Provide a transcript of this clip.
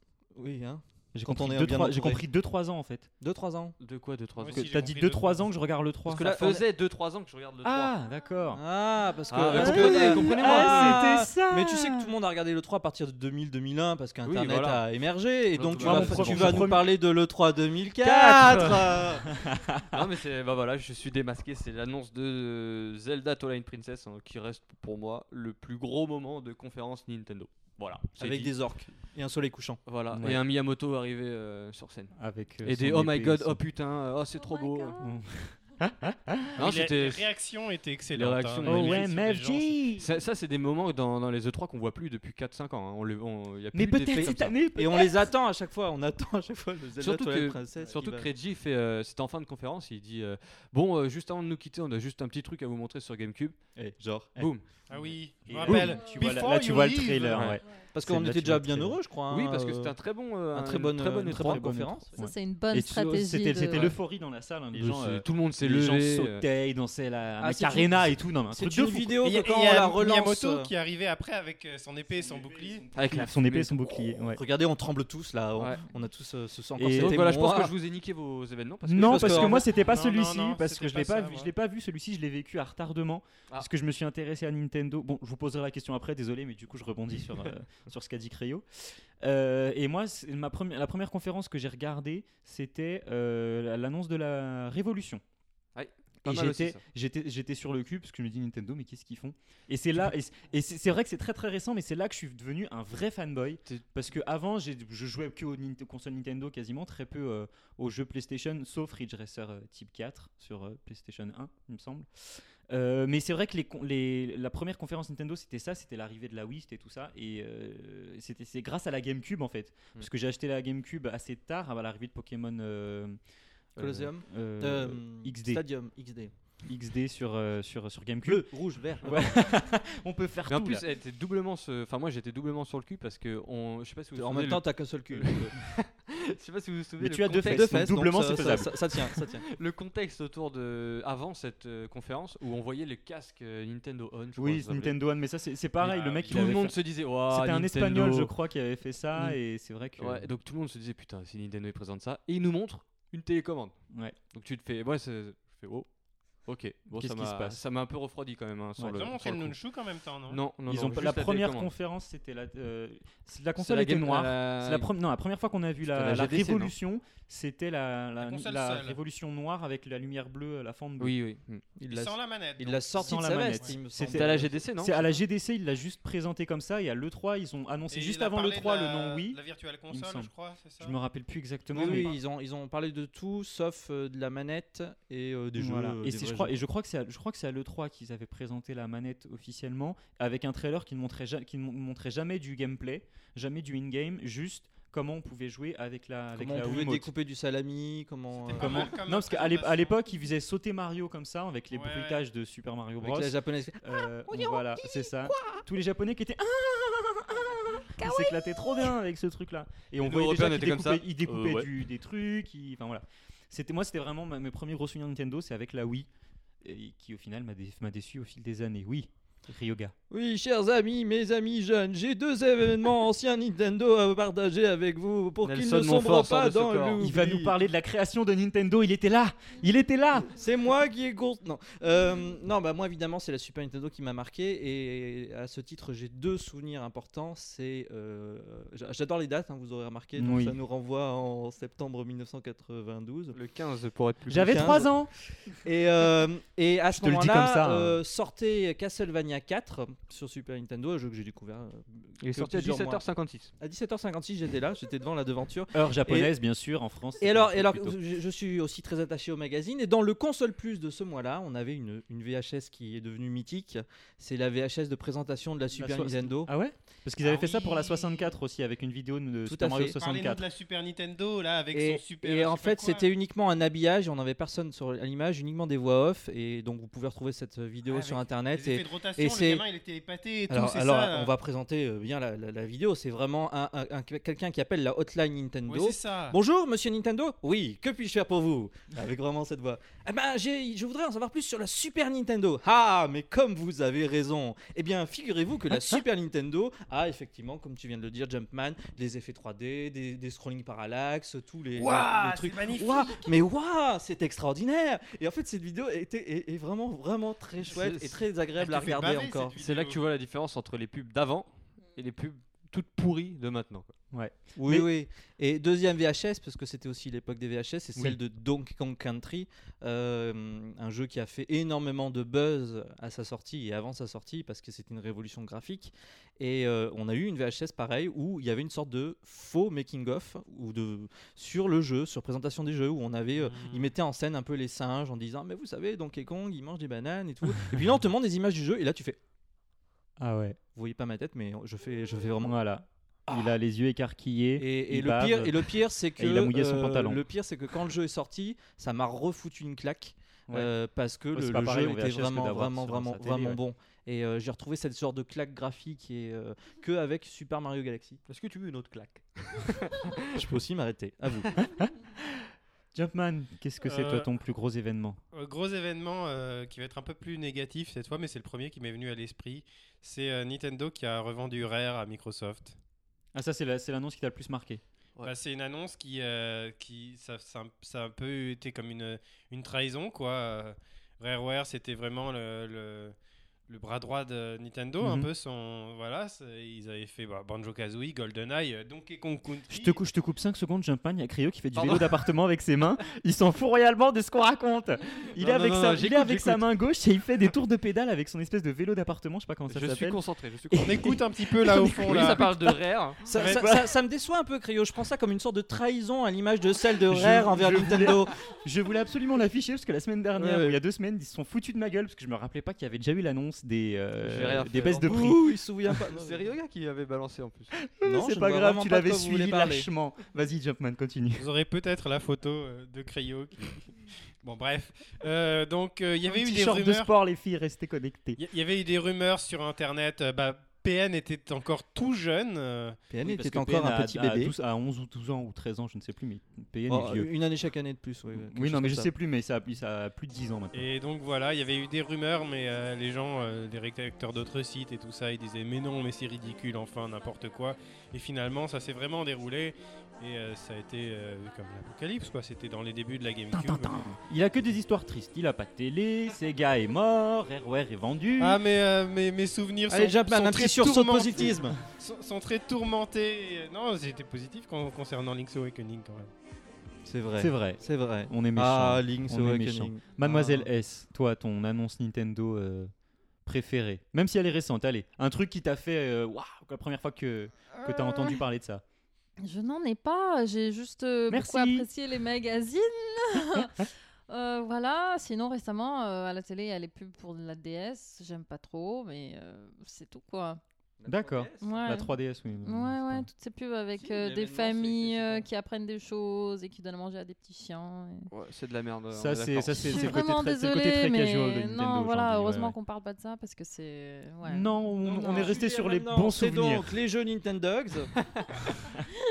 Oui, hein. J'ai Quand on compris est deux, bien trois- j'ai entouré. compris 2-3 ans en fait. 2-3 ans. De quoi 2-3 ans Moi Parce que aussi, j'ai T'as dit compris 2-3 deux, ans que je regarde le 3. Parce que Ça là, fait- faisait 2-3 ans que je regarde le 3. Ah, d'accord. Ah, parce que. Ah, parce oui, que- oui, ah, comprenez-moi. ah, c'était ça. Mais tu sais que tout le monde a regardé l'E3 à partir de 2000-2001 parce qu'Internet Oui, voilà. a émergé. Et Moi, donc tu mon vas, pro- tu mon vas nous premier- parler de l'E3 2004 Quatre. euh. non mais c'est bah voilà, je suis démasqué, c'est l'annonce de euh, Zelda Twilight Princess hein, qui reste pour moi le plus gros moment de conférence Nintendo. Voilà, c'est Avec dit. des orques et un soleil couchant. voilà Ouais. et un Miyamoto arrivé euh, sur scène. Avec, euh, Et son des oh my épée, god, son- oh putain, euh, oh c'est Oh trop my beau. God. Mais Non, les, les c'était réactions étaient excellentes. Les réactions, hein. Oh, Les Oh, réactions des gens, MFG ça, ça, c'est des moments dans, dans les E3 qu'on voit plus depuis 4-5 ans. hein. On le, on- y a Mais plus d'effets peut-être comme cette ça. année. Et on les attend à chaque fois. On attend à chaque fois le Zelda Surtout Twilight que- Princess. Surtout qui que va- Reggie fait, euh, c'était en fin de conférence, il dit euh, bon euh, juste avant de nous quitter, on a juste un petit truc à vous montrer sur GameCube. Eh, genre. eh. Boum. Ah oui, je Et me là, rappelle. tu vois la- Là, tu vois le trailer, ouais. Parce C'est qu'on là, était tu déjà vois, bien c'est- heureux, je crois. hein, oui parce que euh, c'était un très bon, euh, un très bonne, très bonne euh, E3. très bonne très bonne conférence. Ça, Ouais. c'est une bonne Et tu- stratégie. C'était de- c'était l'euphorie dans la salle. hein, Les Mais gens c'est- euh, tout le monde s'est les gens levé. euh, sautaient, ils dansaient la Ah, c'est Macarena et tout. Non, mais un truc C'est de une fou, quoi. vidéo Et il y a- que quand et il on y a la relance. Miyamoto euh, qui arrivait après avec euh, son épée et son bouclier. avec la son épée, mais- son bouclier. ouais. Regardez, on tremble tous là. On, Ouais. on a tous euh, ce sang. encore Et- cet Donc voilà, je pense émoi. que je vous ai niqué vos événements parce que Non, parce parce que- que moi c'était pas Non, celui-ci, non, non, parce que c'était je l'ai pas pas, ça, vu- moi. je l'ai pas vu. Celui-ci, je l'ai vécu à retardement Ah. parce que je me suis intéressé à Nintendo. Bon, je vous poserai la question après, désolé, mais du coup je rebondis sur euh, sur ce qu'a dit Cryo. Euh, et moi, c'est ma première, la première conférence que j'ai regardée, c'était euh, la- l'annonce de la Révolution. Pas Et mal aussi, j'étais, ça. j'étais, j'étais sur le cul parce que je me dis Nintendo, mais qu'est-ce qu'ils font Et c'est là, et c'est- et c'est c'est vrai que c'est très très récent, mais c'est là que je suis devenu un vrai fanboy T'es- parce que avant, j'ai- je jouais que aux Nint- consoles Nintendo quasiment, très peu euh, aux jeux PlayStation, sauf Ridge Racer euh, Type 4 sur euh, PlayStation 1, il me semble. Euh, mais c'est vrai que les, con- les- la première conférence Nintendo, c'était ça, c'était l'arrivée de la Wii, c'était tout ça, et euh, c'était c'est grâce à la GameCube en fait, Mm. parce que j'ai acheté la GameCube assez tard, à l'arrivée de Pokémon. euh, euh, Colosseum euh, Euh, XD. Stadium XD. XD sur, euh, sur, sur GameCube. Bleu, rouge, vert. Ouais. On peut faire Mais en tout. plus, là. elle était doublement ce- enfin moi j'étais doublement sur le cul parce que on, je sais pas si vous vous En souvenez même le- temps, t'as qu'un seul cul. je sais pas si vous vous souvenez Mais le tu as deux contexte- fesses. donc doublement, ça- c'est ça- faisable. Ça, ça tient, ça tient. le contexte autour de avant cette euh, conférence où on voyait le casque euh, Nintendo On. je crois que oui, ça s'appelait. Nintendo One, mais ça c'est c'est pareil. Ah le mec, oui. il Tout le avait monde fait- se disait Ouah, C'était un Nintendo. espagnol, je crois, qui avait fait ça, Ni- et c'est vrai que. Ouais, donc tout le monde se disait putain, si Nintendo il présente ça, et il nous montre une télécommande. Ouais. Donc tu te fais, ouais, c'est- je fais oh, ok. Bon, Qu'est-ce ça qui se m'a, passe ça m'a un peu refroidi quand même hein, sur Ouais. le. Ils ont montré sur le le coup. Nunchuk en même temps, non Non, non, Ils non, ont pas- juste la première télécommande. conférence, c'était la. euh, c'est- la C'est console la était Game- noire. la- C'est la, pre- non, la première fois qu'on a vu C'était la la, la GDC, non révolution, c'était la, la, La console la seule. révolution noire avec la lumière bleue, la fente bleue. Oui, oui. hmm. Il Et l'a- Sans la manette. il donc. l'a sorti sans de la sa manette. veste, il me C'était semble. C'était à la GDC, non C'est à la GDC, il l'a juste présenté comme ça, et à l'E3, ils ont annoncé Et juste il a avant parlé de l'E3 la- le nom oui. La Virtual me Console, semble. je crois, c'est ça Je me rappelle plus exactement. Oui, mais- oui, ils ont, ils ont parlé de tout sauf euh, de la manette et euh, des jeux. Voilà. euh, Et des c'est- je vrais crois, et je crois que c'est à, je crois que c'est à l'E3 qu'ils avaient présenté la manette officiellement avec un trailer qui ne montrait, ja- qui ne mon- montrait jamais du gameplay, jamais du in-game, juste comment on pouvait jouer avec la, avec Comment la on pouvait Wiimote. découper du salami Comment C'était euh, pas Comment- mal comme Non, parce qu'à l'ép- à présentation. l'époque, ils faisaient sauter Mario comme ça avec les Ouais, bruitages de Super Mario avec Bros. la japonaise Euh, donc voilà, c'est ça. Tous les Japonais qui étaient. Ah, ah, ah, ah, Ils s'éclataient trop bien avec ce truc-là. Et on nous, voyait Européens, déjà on qu'ils était comme découpaient, ça. ils découpaient Euh, ouais. du- des trucs. ils- Enfin voilà. C'était moi, c'était vraiment ma- mes premiers gros souvenirs Nintendo, c'est avec la Wii, et qui au final m'a dé- m'a déçu au fil des années. Oui, Ryoga. Oui, chers amis, mes amis jeunes, j'ai deux événements anciens Nintendo à partager avec vous pour qu'ils Nelson ne sombrent Montfort sort pas de ce dans corps. le. Il va nous parler de la création de Nintendo. Il était là. Il était là. C'est moi qui ai gourde. Non, Euh, non, bah moi évidemment c'est la Super Nintendo qui m'a marqué et à ce titre j'ai deux souvenirs importants. C'est, euh, j'a- j'adore les dates, hein, vous aurez remarqué. Donc Oui. ça nous renvoie en septembre 1992. Le 15 pour être plus. J'avais 15. 3 ans. Et, euh, et à ce te le dis moment-là, comme ça, hein. euh, sortait Castlevania 4 sur Super Nintendo, un jeu que j'ai découvert euh, Il est que sorti à plusieurs mois. 17h56. À 17h56 j'étais là, j'étais devant la devanture. Heure japonaise, bien sûr, en France. Et alors, et alors plutôt. je, je suis aussi très attaché au magazine. Et dans le Console Plus de ce mois-là, on avait une, une VHS qui est devenue mythique. C'est la VHS de présentation de la Super Bah, soix- Nintendo. Ah ouais Parce qu'ils avaient Ah fait ça pour la oui. 64 aussi avec une vidéo de Tout à Super Mario fait. Parlez-nous de 64. la Super Nintendo là avec Et, son super. et je en sais pas fait, quoi, c'était là. uniquement un habillage. et On n'avait personne sur, à l'image, uniquement des voix off. Et donc, vous pouvez retrouver cette vidéo Ah, sur avec Internet. Les Et effets de rotation, et le c'est- gamin il était épaté et tout, alors, c'est alors, ça. on va présenter euh, bien la, la- la vidéo. C'est vraiment un, un- un- quelqu'un qui appelle la hotline Nintendo. Ouais, c'est ça. Bonjour, monsieur Nintendo Oui, que puis-je faire pour vous Avec vraiment cette voix. Eh ben, j'ai- je voudrais en savoir plus sur la Super Nintendo. Ah, mais comme vous avez raison Eh bien, figurez-vous que la Super Nintendo a effectivement, comme tu viens de le dire, Jumpman, les effets 3D, des, des scrolling parallaxe, tous les, Waouh, les c'est trucs. magnifique. Waouh, mais waouh, c'est extraordinaire Et en fait, cette vidéo était, est, est vraiment, vraiment très chouette C'est- et très agréable Elle à te fait regarder baver, encore. cette C'est là que tu vidéo. vois la différence entre les pubs d'avant et les pubs toutes pourries de maintenant. quoi. Oui, Mais- oui. Et deuxième VHS, parce que c'était aussi l'époque des VHS, c'est Oui. celle de Donkey Kong Country, euh, un jeu qui a fait énormément de buzz à sa sortie et avant sa sortie, parce que c'était une révolution graphique. Et euh, on a eu une VHS pareille où il y avait une sorte de faux making-of ou de sur le jeu, sur présentation des jeux, où on avait, euh, ils mettaient en scène un peu les singes en disant, mais vous savez, Donkey Kong, il mange des bananes et tout. et puis là, on te montre des images du jeu, et là, tu fais, Ah ouais. vous voyez pas ma tête, mais je fais, je fais vraiment. Voilà. Ah. Il a les yeux écarquillés. Et, et Il le bave. pire, et le pire, c'est que euh, il a mouillé son pantalon. Le pire, c'est que quand le jeu est sorti, ça m'a refoutu une claque Ouais. euh, parce que Ouais, le, c'est pas le pareil jeu en était VHS que vraiment, d'avoir vraiment, sur vraiment, sa télé, vraiment ouais. bon. Et euh, j'ai retrouvé cette sorte de claque graphique et euh, que avec Super Mario Galaxy. Est-ce que tu veux une autre claque Je peux aussi m'arrêter. À vous. Jumpman, qu'est-ce que c'est Euh, toi ton plus gros événement Euh, gros événement euh, qui va être un peu plus négatif cette fois, mais c'est le premier qui m'est venu à l'esprit. C'est euh, Nintendo qui a revendu Rare à Microsoft. Ah ça c'est la- c'est l'annonce qui t'a le plus marqué. Ouais. Bah, c'est une annonce qui, euh, qui ça, ça, ça a un peu été comme une, une trahison, quoi. Euh, Rareware, c'était vraiment le, le, le bras droit de Nintendo, un Mhm. peu son... Voilà, c'est- ils avaient fait bah, Banjo-Kazooie, GoldenEye, euh, Donkey Kong Country... Je te, cou- je te coupe 5 secondes, Jumpman. Il y a Cryo qui fait du Pardon. vélo d'appartement avec ses mains. Il s'en fout réellement de ce qu'on raconte. Il Non, est avec, non, non, sa, non, il est j'écoute, avec sa j'écoute. main gauche et il fait des tours de pédale avec son espèce de vélo d'appartement. Je sais pas comment ça Je suis s'appelle. concentré, je suis On concentré. écoute un petit peu là au fond, Oui, là. ça parle de rare. Ça, Ouais, ça- voilà. ça- ça me déçoit un peu, Cryo. Je prends ça comme une sorte de trahison à l'image de celle de Rare envers je Nintendo. Je voulais absolument l'afficher parce que la semaine dernière, Ouais, ouais. ou il y a deux semaines, ils se sont foutus de ma gueule parce que je me rappelais pas qu'il y avait déjà eu l'annonce des, euh, J'ai rien des fait, baisses de prix. Ouh, il se souvient pas. Ah C'est Ryoga qui avait balancé en plus. Non, je c'est ne pas vois grave, vraiment tu pas de l'avais quoi vous voulez suivi parler. lâchement. Vas-y, Jumpman, continue. Vous aurez peut-être la photo euh, de Cryo. qui- bon, bref. Euh, donc, euh, il y avait eu Petit des short de rumeurs. sport, les filles, restez connectées. Il y- il y avait eu des rumeurs sur Internet. euh, bah, PN était encore tout jeune. euh, PN Oui, parce était que encore PN un a- petit a bébé. 12 À 11 ou 12 ans ou 13 ans, je ne sais plus, mais PN Oh, est vieux. Euh, une année chaque année de plus. ouais, ouais, quelque Oui, non, chose mais comme je ça. sais plus, mais ça a, ça a plus de 10 ans maintenant. et donc voilà, il y avait eu des rumeurs, mais euh, les gens, euh, les rédacteurs d'autres sites et tout ça, ils disaient mais non, mais c'est ridicule, enfin n'importe quoi. Et finalement, ça s'est vraiment déroulé et euh, ça a été euh, comme l'apocalypse quoi. C'était dans les débuts de la GameCube. Il a que des histoires tristes. Il a pas de télé, Sega est mort, Rareware est vendu. Ah mais euh, mes, mes souvenirs Allez, sont, Jumpman, sont un très petit sursaut de tourmentés- positivisme. sont, sont très tourmentés. Et, euh, Non, c'était positif con- concernant Link's Awakening quand même. C'est vrai. C'est vrai, C'est vrai. on est méchant. Ah, Link's On est Awakening. Mademoiselle Ah. S, toi, ton annonce Nintendo euh, préférée, même si elle est récente, allez, un truc qui t'a fait, euh, waouh, la première fois que, que Euh, t'as entendu parler de ça. Je n'en ai pas, j'ai juste euh, beaucoup Merci. apprécié les magazines. Euh, voilà, sinon récemment euh, à la télé, il y a les pubs pour la DS, j'aime pas trop, mais euh, c'est tout quoi. D'accord. Ouais. La 3DS, oui. Ouais, ouais, toutes ces pubs avec Si, euh, l'événement, des c'est- familles c'est euh, super. qui apprennent des choses et qui donnent à manger à des petits chiens. et- Ouais, c'est de la merde. on Ça, est c'est d'accord. ça, c'est Je c'est suis le côté vraiment très, c'est le côté très désolée, mais casual de Nintendo. Non, voilà, aujourd'hui, ouais, heureusement ouais. qu'on parle pas de ça parce que c'est. euh, Ouais. Non, on, Non, on est non. resté Julien, sur les maintenant, bons c'est souvenirs. donc les jeux Nintendogs.